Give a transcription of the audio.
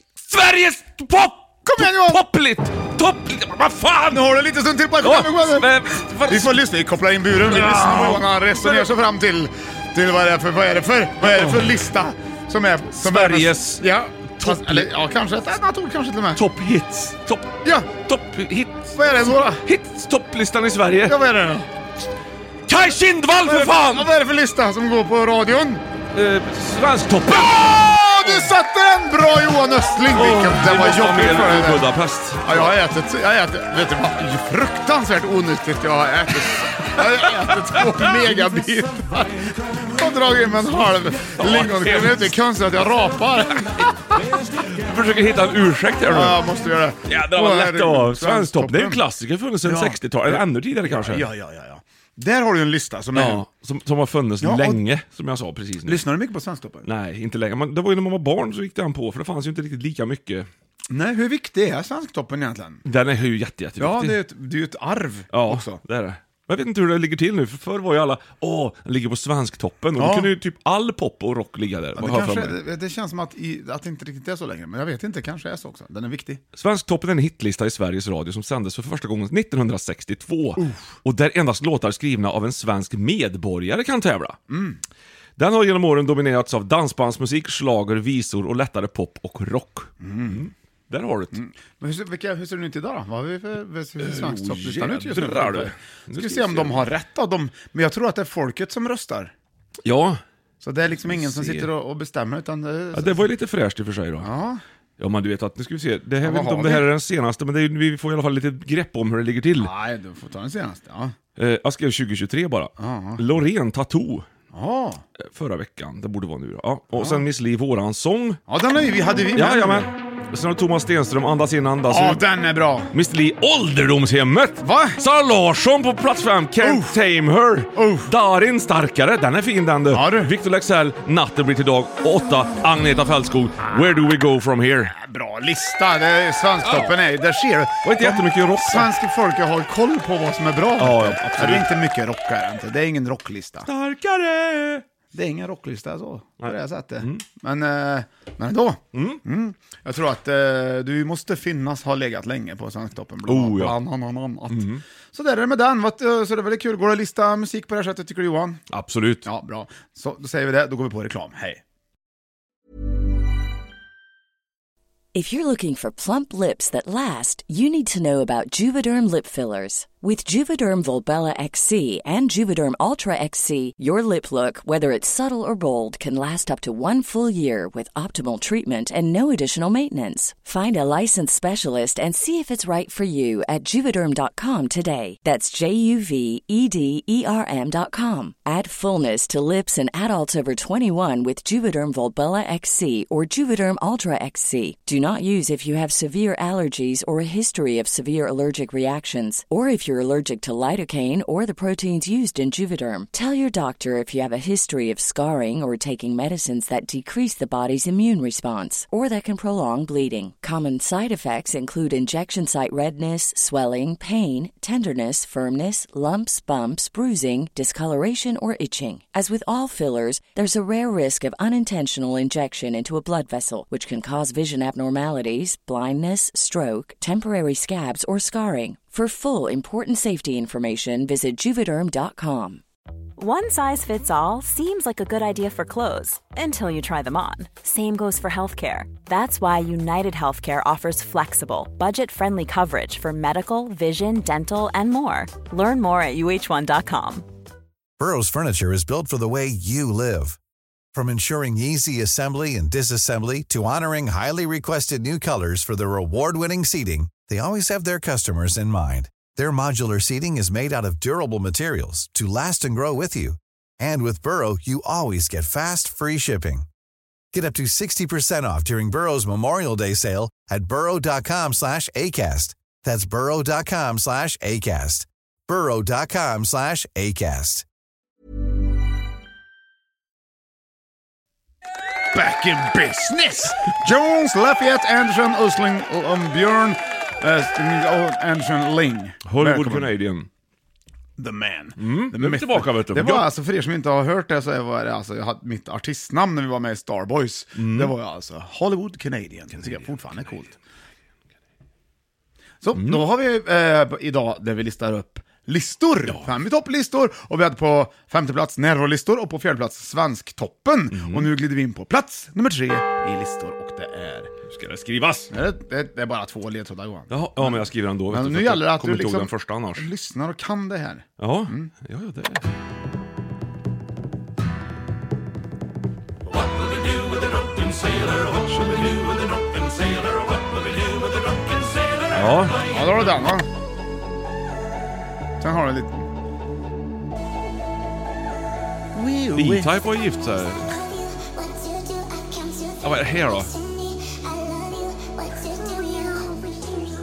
Sveriges pop... Kom igen, Johan! Topplit! Topplit! Vad fan! Nu har du lite stund till på Ja, ja, men- vad- Vi får lyssna, vi kopplar in buren, vi lyssnar på Johan han resonerar sig fram till, till vad, det är för, vad är det för, vad är det för lista som är... Som Sveriges Är, ja, fast, topp- eller, ja, kanske ett annat ord kanske till och med. Topp hits. Topp... Ja, Topp hits. vad är det då? då? Hits topplistan i Sverige. Ja, vad är det då? Kaj Kindvall för Ja, fan! vad är det för lista som går på radion? Eh, Svensktoppen! Åh, du satte den! Bra Johan Östling! Åh, Vilken, det vi var måste ha jobbigt mer för dig. där. Budapest. Ja, jag har ätit, jag har ätit, vet du vad, fruktansvärt onyttigt jag har ätit. Jag har ätit två megabitar och dragit in en halv lingonkräm. Det är inte konstigt att jag rapar. Jag försöker hitta en ursäkt här nu. Ja, jag måste göra det. Jädrar vad Åh, lätt det var. herregud. Svensktoppen, det är ju en klassiker funnits sedan Ja. 60-talet, eller ännu tidigare kanske. Ja, ja, ja, ja. Där har du en lista som är... Ja, som, som har funnits Ja, och- länge, som jag sa precis nu. Lyssnar du mycket på Svensktoppen? Nej, inte länge. Men det var ju när man var barn så gick det an på, för det fanns ju inte riktigt lika mycket. Nej, hur viktig är Svensktoppen egentligen? Den är ju jätte, jätteviktig. Ja, det är ju ett, det är ju ett arv Ja, också. det är det. Men Jag vet inte hur det ligger till nu, för förr var ju alla åh, den ligger på svensktoppen. Och då Ja. kunde ju typ all pop och rock ligga där. Ja, vad Det, jag har för kanske, mig. det, det känns som att, i, att det inte riktigt är så längre, men jag vet inte, kanske är så också. Den är viktig. Svensktoppen är en hitlista i Sveriges Radio som sändes för första gången 1962. Och där endast låtar skrivna av en svensk medborgare kan tävla. Mm. Den har genom åren dominerats av dansbandsmusik, schlager, visor och lättare pop och rock. Mm. Där har du det. Men hur, ser- vilka, hur ser den ut idag då? Vad har vi för, hur ser svensktopplistan ut just nu? jädrar du. Nu ska vi se om de har rätt då. De, men jag tror att det är folket som röstar. Ja. Så det är liksom ingen som se. sitter och, och bestämmer utan... Det, ja, det var ju lite fräscht i och för sig då. ja. Ja men du vet att, nu ska vi se, det här, jag vet vad inte om har det här vi? är den senaste, men det är, vi får i alla fall lite grepp om hur det ligger till. Nej, du får ta den senaste. Ja. Eh, jag skrev 2023 bara. Loreen Tattoo, Ja. eh, förra veckan, det borde vara nu då. Ja. Och sen Miss Li, våran sång. ja, den har ju, vi- hade vi med. Ja, ja men. Sen har Thomas Stenström, Andas in, andas Ja, ut. den är bra. Miss Li, Ålderdomshemmet! Va? Sara Larsson på plats fem, Can't Tame Her. Uff. Darin Starkare, den är fin den du. Ja, du. Victor Lexell, Natten blir till dag. Och åtta, Agneta Fältskog, Where do we go from here? Bra lista. Det är svensktoppen är Där ser du. Och inte jättemycket rock. Svenska folket har koll på vad som är bra. Ja, ja, vet du. absolut. Det är inte mycket rockare inte. Det är ingen rocklista. Starkare! Det är ingen rocklista så, på det här sättet. Men, eh, men ändå. Mm. Jag tror att eh, du måste finnas, ha legat länge på Svensktoppen. Bland, Oh, ja. bland annat. Så där är det med den. Vad, eh, Så det är väldigt kul. Går det att lista musik på det här sättet, tycker du Johan? Absolut. Ja, bra. Så då säger vi det, då går vi på reklam. Hej! If you're looking for plump lips that last, you need to know about Juvederm lip fillers. With Juvederm Volbella XC and Juvederm Ultra XC, your lip look, whether it's subtle or bold, can last up to one full year with optimal treatment and no additional maintenance. Find a licensed specialist and see if it's right for you at juvederm.com today. That's J U V E D E R M.com. Add fullness to lips in adults over 21 with Juvederm Volbella XC or Juvederm Ultra XC. Do not use if you have severe allergies or a history of severe allergic reactions, or if you're allergic to lidocaine or the proteins used in Juvederm. Tell your doctor if you have a history of scarring or taking medicines that decrease the body's immune response or that can prolong bleeding. Common side effects include injection site redness, swelling, pain, tenderness, firmness, lumps, bumps, bruising, discoloration, or itching. As with all fillers, there's a rare risk of unintentional injection into a blood vessel, which can cause vision abnormalities, blindness, stroke, temporary scabs, or scarring. For full important safety information, visit juvederm.com. One size fits all seems like a good idea for clothes until you try them on. Same goes for healthcare. That's why United Healthcare offers flexible, budget friendly coverage for medical, vision, dental, and more. Learn more at uh1.com. Burrow's furniture is built for the way you live. From ensuring easy assembly and disassembly to honoring highly requested new colors for their award-winning seating, they always have their customers in mind. Their modular seating is made out of durable materials to last and grow with you. And with Burrow, you always get fast, free shipping. Get up to 60% off during Burrow's Memorial Day sale at burrow.com slash ACAST. That's burrow.com slash ACAST. burrow.com slash ACAST. Back in business! Jones, Lafayette, Anderson, Ösling och om Björn, eh, och Anderson, Ling. Hollywood Välkommen. Canadian. The Man. de är mest- tillbaka, vet du. Det var Ja. alltså, för er som inte har hört det, så var det alltså, jag hade mitt artistnamn när vi var med i Starboys. Det var ju alltså Hollywood Canadian. Mm. Det tycker jag fortfarande är coolt. Så, då har vi eh, idag där vi listar upp listor. Fem i topplistor, och vi hade på femte plats närvarolistor och på fjärde plats Svensktoppen. Och nu glider vi in på plats nummer tre i listor och det är... Nu ska det skrivas. Det är, det är bara två ledtrådar Johan. Jaha, ja, men jag skriver ändå. Vet Men du, nu för gäller det jag att kommer inte du ihåg liksom den första annars. lyssnar och kan det här. Ja, ja, ja det är... Ja, Ja, då har du den va? Sen har du lite... E-Type var ju gift så här. Ja, vad är det här då?